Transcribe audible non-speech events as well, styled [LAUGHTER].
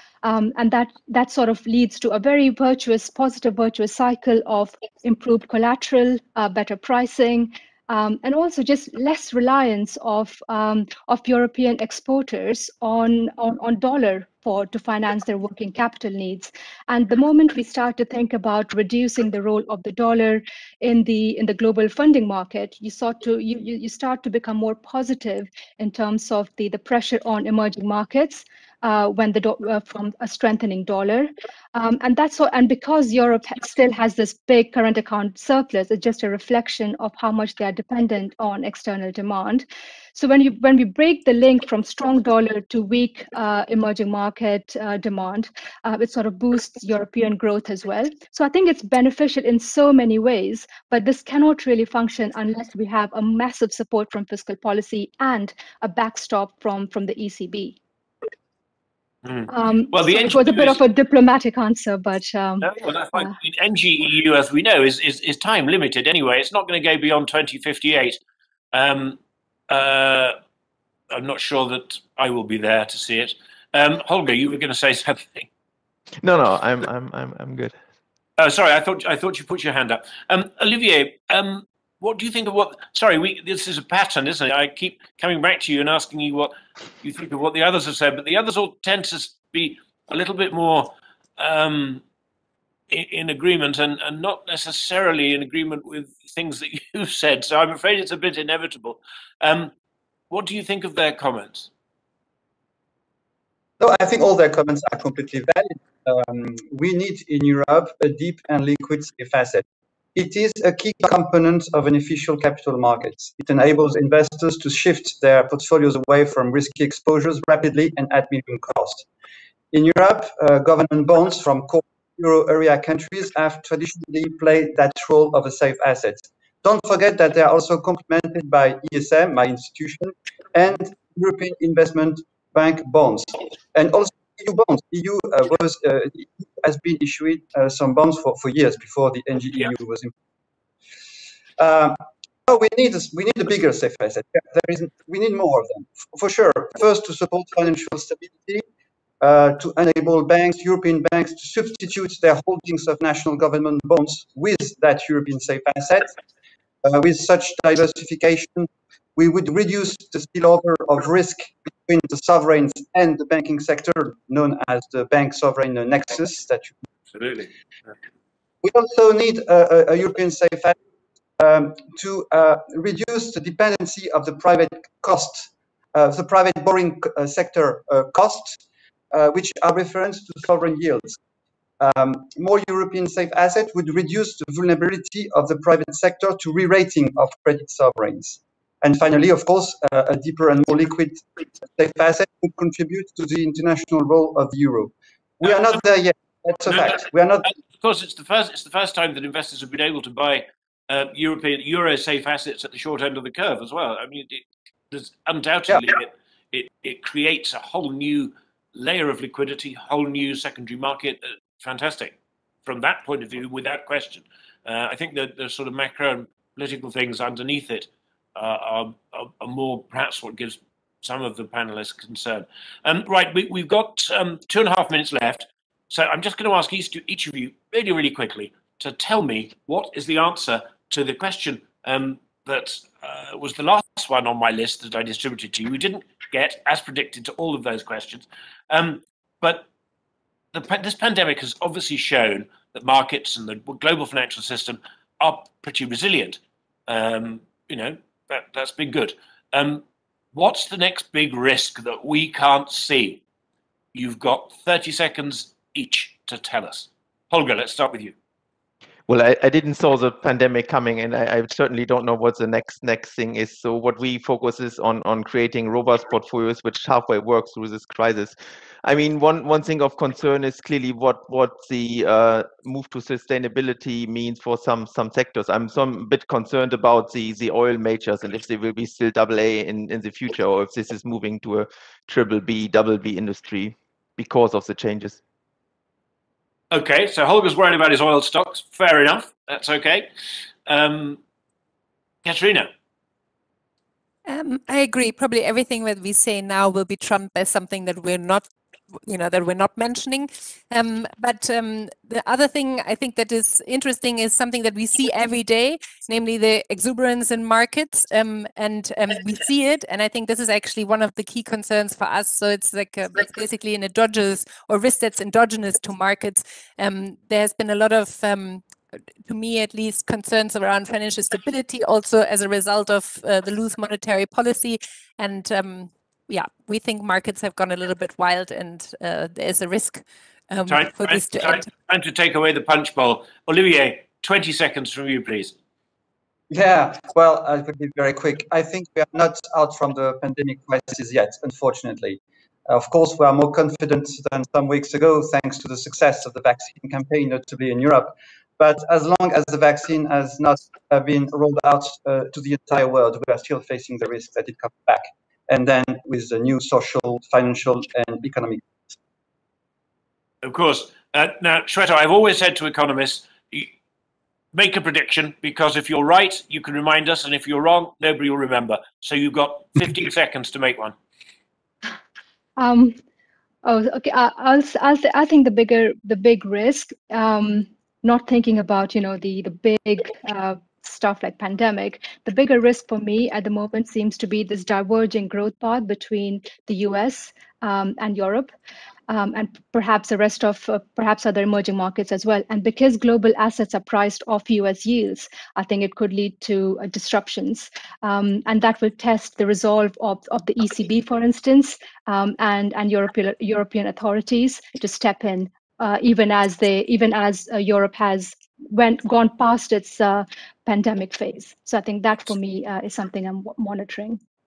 Um, and that that sort of leads to a very virtuous, positive, virtuous cycle of improved collateral, uh, better pricing, um, and also just less reliance of um, of European exporters on, on on dollar for to finance their working capital needs. And the moment we start to think about reducing the role of the dollar in the in the global funding market, you start to you you start to become more positive in terms of the the pressure on emerging markets uh, when the uh, from a strengthening dollar, um, and that's what. And because Europe still has this big current account surplus, it's just a reflection of how much they are dependent on external demand. So when you when we break the link from strong dollar to weak uh, emerging market uh, demand, uh, it sort of boosts European growth as well. So I think it's beneficial in so many ways, but this cannot really function unless we have a massive support from fiscal policy and a backstop from from the ECB. Mm. Um, well, the so it was a bit is, of a diplomatic answer, but um, no, well, that's fine. Uh, NGEU, as we know, is, is, is time limited anyway. It's not going to go beyond 2058. Um, uh, I'm not sure that I will be there to see it. Um, Holger, you were going to say [LAUGHS] something. No, no, I'm I'm I'm I'm good. Oh, sorry, I thought I thought you put your hand up. Um, Olivier, um, what do you think of what? Sorry, we this is a pattern, isn't it? I keep coming back to you and asking you what you think of what the others have said, but the others all tend to be a little bit more um, in, in, agreement and, and not necessarily in agreement with things that [LAUGHS] you've said. So I'm afraid it's a bit inevitable. Um, what do you think of their comments? No, I think all their comments are completely valid. Um, we need in Europe a deep and liquid asset. It is a key component of an official capital market. It enables investors to shift their portfolios away from risky exposures rapidly and at minimum cost. In Europe, uh, government bonds from core euro area countries have traditionally played that role of a safe asset. Don't forget that they are also complemented by ESM, my institution, and European Investment Bank bonds. And also EU bonds. EU uh, was uh, has been issuing uh, some bonds for, for years before the NGEU yeah. was in. Um, we need a, we need a bigger safe asset. There is we need more of them for sure. First, to support financial stability, uh, to enable banks, European banks, to substitute their holdings of national government bonds with that European safe asset. Uh, with such diversification, we would reduce the spillover of risk between the sovereigns and the banking sector, known as the bank sovereign nexus. That you... Absolutely. We also need a, a European safe um, to uh, reduce the dependency of the private cost, uh, the private borrowing uh, sector uh, cost, uh, which are reference to sovereign yields. Um, more European safe asset would reduce the vulnerability of the private sector to re-rating of credit sovereigns. And finally, of course, uh, a deeper and more liquid safe asset would contribute to the international role of the euro. We are not there yet. That's a fact. We are not. Of course, it's the first. It's the first time that investors have been able to buy uh, European euro safe assets at the short end of the curve as well. I mean, it, there's undoubtedly yeah. it, it, it creates a whole new layer of liquidity, whole new secondary market. Uh, fantastic from that point of view, without question. Uh, I think that the sort of macro and political things underneath it are, more perhaps what gives some of the panelists concern. Um, right, we, have got um, two and a half minutes left. So I'm just going to ask each, each of you really, really quickly to tell me what is the answer to the question um, that uh, was the last one on my list that I distributed to you. We didn't get, as predicted, to all of those questions. Um, but the, this pandemic has obviously shown that markets and the global financial system are pretty resilient. Um, you know, that, that's been good. Um, what's the next big risk that we can't see? You've got 30 seconds each to tell us. Holger, let's start with you. Well, I, I didn't saw the pandemic coming, and I, I, certainly don't know what the next next thing is. So what we focus is on on creating robust portfolios which halfway work through this crisis. I mean, one one thing of concern is clearly what what the uh, move to sustainability means for some some sectors. I'm some bit concerned about the the oil majors and if they will be still double A in in the future, or if this is moving to a triple B, double B industry because of the changes. Okay, so Holger's worried about his oil stocks. Fair enough. That's okay. Um, Katharina. Um, I agree. Probably everything that we say now will be trumped by something that we're not you know that we're not mentioning. Um, but um, the other thing i think that is interesting is something that we see every day namely the exuberance in markets um, and um, we see it and i think this is actually one of the key concerns for us. So it's like it's basically an endogenous or risk that's endogenous to markets. Um, there's been a lot of to me at least, concerns around financial stability, also as a result of uh, the loose monetary policy. And um, yeah, we think markets have gone a little bit wild, and uh, there's a risk um, time, for this to time, end. Time to take away the punch bowl. Olivier, 20 seconds from you, please. Yeah, well, I will be very quick. I think we are not out from the pandemic crisis yet, unfortunately. Of course, we are more confident than some weeks ago, thanks to the success of the vaccine campaign, notably in Europe. But as long as the vaccine has not uh, been rolled out uh, to the entire world, we are still facing the risk that it comes back and then with the new social, financial, and economic. Of course. Uh, now, Shweta, I've always said to economists, make a prediction because if you're right, you can remind us, and if you're wrong, nobody will remember. So you've got [LAUGHS] 15 seconds to make one. Um, oh, okay. I, I'll, I'll say, I think the bigger, the big risk, um, not thinking about, you know, the the big uh, stuff like pandemic, the bigger risk for me at the moment seems to be this diverging growth path between the US um, and Europe. Um, and perhaps the rest of uh, perhaps other emerging markets as well. And because global assets are priced off US yields, I think it could lead to uh, disruptions. Um, and that will test the resolve of, of the ECB, for instance, um, and, and European, European authorities to step in, uh, even as they even as uh, Europe has went gone past its uh, pandemic phase. So I think that for me uh, is something I'm monitoring.